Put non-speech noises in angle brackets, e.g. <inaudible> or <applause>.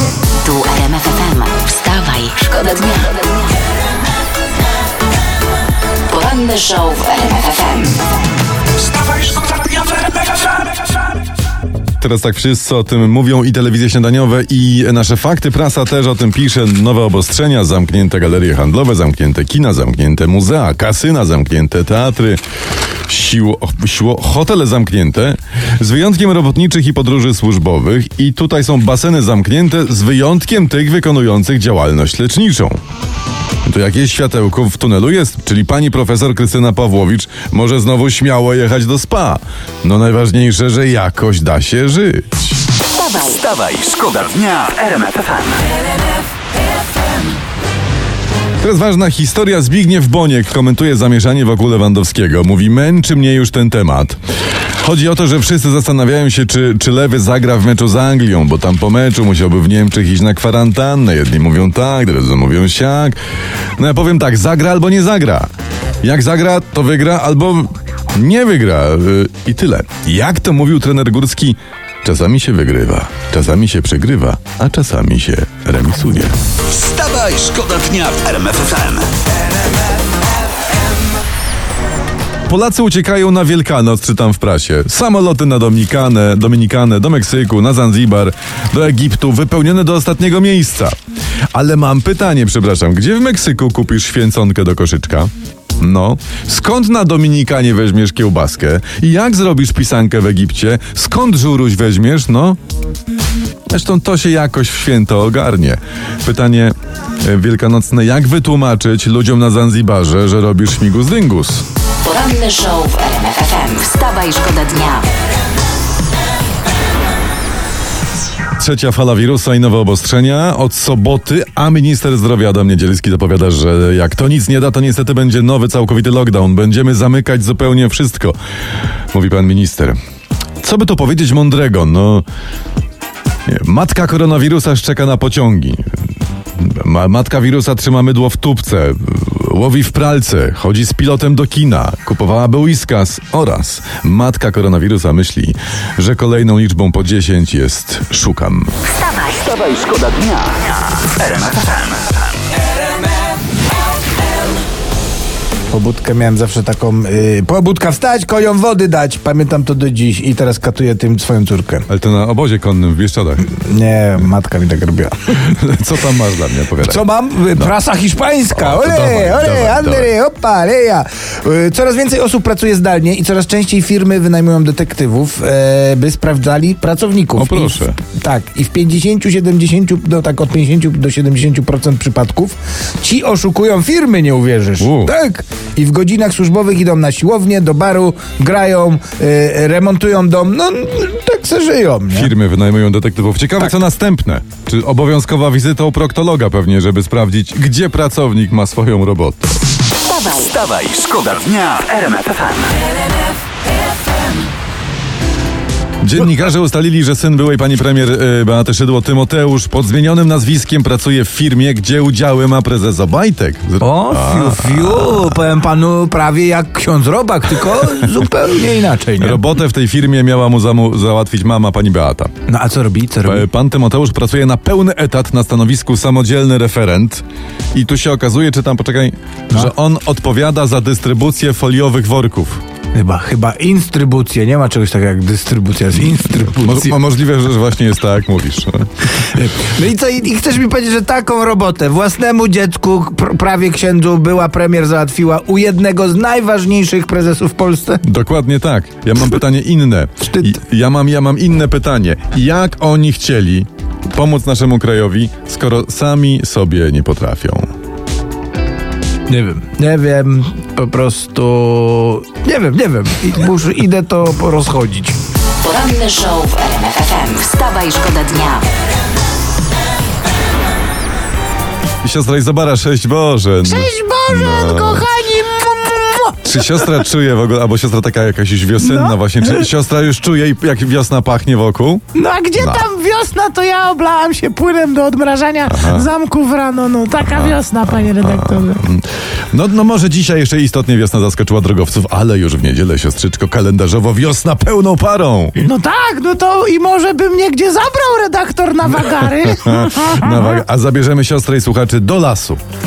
Tu RMF FM. Wstawaj, szkoda dnia. Poranny show w RMF FM. Wstawaj, szkoda dnia w RMF FM. Teraz tak wszyscy o tym mówią i telewizje śniadaniowe i nasze fakty. Prasa też o tym pisze. Nowe obostrzenia, zamknięte galerie handlowe, zamknięte kina, zamknięte muzea, kasyna, zamknięte teatry, siło, siło, hotele zamknięte, z wyjątkiem robotniczych i podróży służbowych. I tutaj są baseny zamknięte, z wyjątkiem tych wykonujących działalność leczniczą. To jakieś światełko w tunelu jest, czyli pani profesor Krystyna Pawłowicz może znowu śmiało jechać do spa. No najważniejsze, że jakoś da się żyć. Wstawaj, Wstawaj, szkoda dnia w. Teraz ważna historia. Zbigniew Boniek komentuje zamieszanie wokół Lewandowskiego. Mówi, męczy mnie już ten temat. Chodzi o to, że wszyscy zastanawiają się, czy, czy Lewy zagra w meczu z Anglią, bo tam po meczu musiałby w Niemczech iść na kwarantannę. Jedni mówią tak, drudzy mówią siak. No ja powiem tak, zagra albo nie zagra. Jak zagra, to wygra albo nie wygra. Yy, I tyle. Jak to mówił trener Górski, czasami się wygrywa, czasami się przegrywa, a czasami się remisuje. Wstawaj, szkoda dnia w RMF FM. Polacy uciekają na Wielkanoc, czytam w prasie. Samoloty na Dominikanę, Dominikanę, do Meksyku, na Zanzibar, do Egiptu, wypełnione do ostatniego miejsca. Ale mam pytanie, przepraszam, gdzie w Meksyku kupisz święconkę do koszyczka? No, skąd na Dominikanie weźmiesz kiełbaskę? I jak zrobisz pisankę w Egipcie? Skąd żuruś weźmiesz? No, Zresztą to się jakoś w święto ogarnie. Pytanie e, wielkanocne, jak wytłumaczyć ludziom na Zanzibarze, że robisz śmigus dyngus? poranny show w RMF FM. Wstawaj, szkoda dnia. Trzecia fala wirusa i nowe obostrzenia od soboty, a minister zdrowia Adam Niedzielski zapowiada, że jak to nic nie da, to niestety będzie nowy całkowity lockdown. Będziemy zamykać zupełnie wszystko, mówi pan minister. Co by to powiedzieć mądrego? No, nie, matka koronawirusa szczeka na pociągi. Ma, matka wirusa trzyma mydło w tubce, łowi w pralce, chodzi z pilotem do kina, kupowałaby whiskas oraz matka koronawirusa myśli, że kolejną liczbą po 10 jest szukam. Wstawaj, Wstawaj, szkoda dnia. W Pobudkę miałem zawsze taką. Yy, pobudka wstać, koniom wody dać. Pamiętam to do dziś i teraz katuję tym swoją córkę. Ale to na obozie konnym w Bieszczadach. Nie, matka mi tak robiła. <laughs> Co tam masz dla mnie, opowiadaj. Co mam? Y, Prasa hiszpańska. O, Ole, dawaj, ole, dawaj, opa, leja. Y, Coraz więcej osób pracuje zdalnie i coraz częściej firmy wynajmują detektywów, e, by sprawdzali pracowników. O, proszę. I w, tak, i w 50-70, no tak od 50 do 70% przypadków ci oszukują firmy, nie uwierzysz. U. Tak. I w godzinach służbowych idą na siłownię, do baru, grają, e, remontują dom. No, tak se żyją. Nie? Firmy wynajmują detektywów. Ciekawe, Tak. co następne. Czy obowiązkowa wizyta u proktologa pewnie, żeby sprawdzić, gdzie pracownik ma swoją robotę. wstawaj, Wstawaj, szkoda dnia w RMF FM. Dziennikarze ustalili, że syn byłej pani premier y, Beaty Szydło, Tymoteusz, pod zmienionym nazwiskiem pracuje w firmie, gdzie udziały ma prezes Obajtek. Z- O, fiu, fiu, powiem panu prawie jak ksiądz Robak, tylko <laughs> zupełnie inaczej, nie? Robotę w tej firmie miała mu zamu- załatwić mama pani Beata. No a co robi, co robi? E, Pan Tymoteusz pracuje na pełny etat na stanowisku samodzielny referent i tu się okazuje, czytam, poczekaj, No. że on odpowiada za dystrybucję foliowych worków. Chyba, chyba instrybucję, nie ma czegoś takiego jak dystrybucja, jest instrybucja. mo- możliwe, że właśnie jest tak, jak mówisz. <laughs> No i co, i, i chcesz mi powiedzieć, że taką robotę własnemu dziecku, pr prawie księdzu, była premier załatwiła u jednego z najważniejszych prezesów w Polsce? Dokładnie tak. Ja mam pytanie inne. I- Ja mam, ja mam inne pytanie. Jak oni chcieli pomóc naszemu krajowi, skoro sami sobie nie potrafią? Nie wiem. Nie wiem, po prostu... Nie wiem, nie wiem. I, muszę, idę to porozchodzić. poranny show w RMF FM. Wstawaj, szkoda dnia. Siostra Izabara, sześć Boże. Cześć Boże, No. kochani! Czy siostra czuje w ogóle, albo siostra taka jakaś już wiosenna No. właśnie, czy siostra już czuje, i jak wiosna pachnie wokół? No a gdzie No. tam wiosna, to ja oblałam się płynem do odmrażania zamków rano. No taka wiosna, panie redaktorze. No, no może dzisiaj jeszcze istotnie wiosna zaskoczyła drogowców, ale już w niedzielę, siostrzyczko, kalendarzowo wiosna pełną parą. No tak, no to i może by mnie gdzie zabrał redaktor na wagary. <laughs> Na wa- A zabierzemy siostrę i słuchaczy do lasu.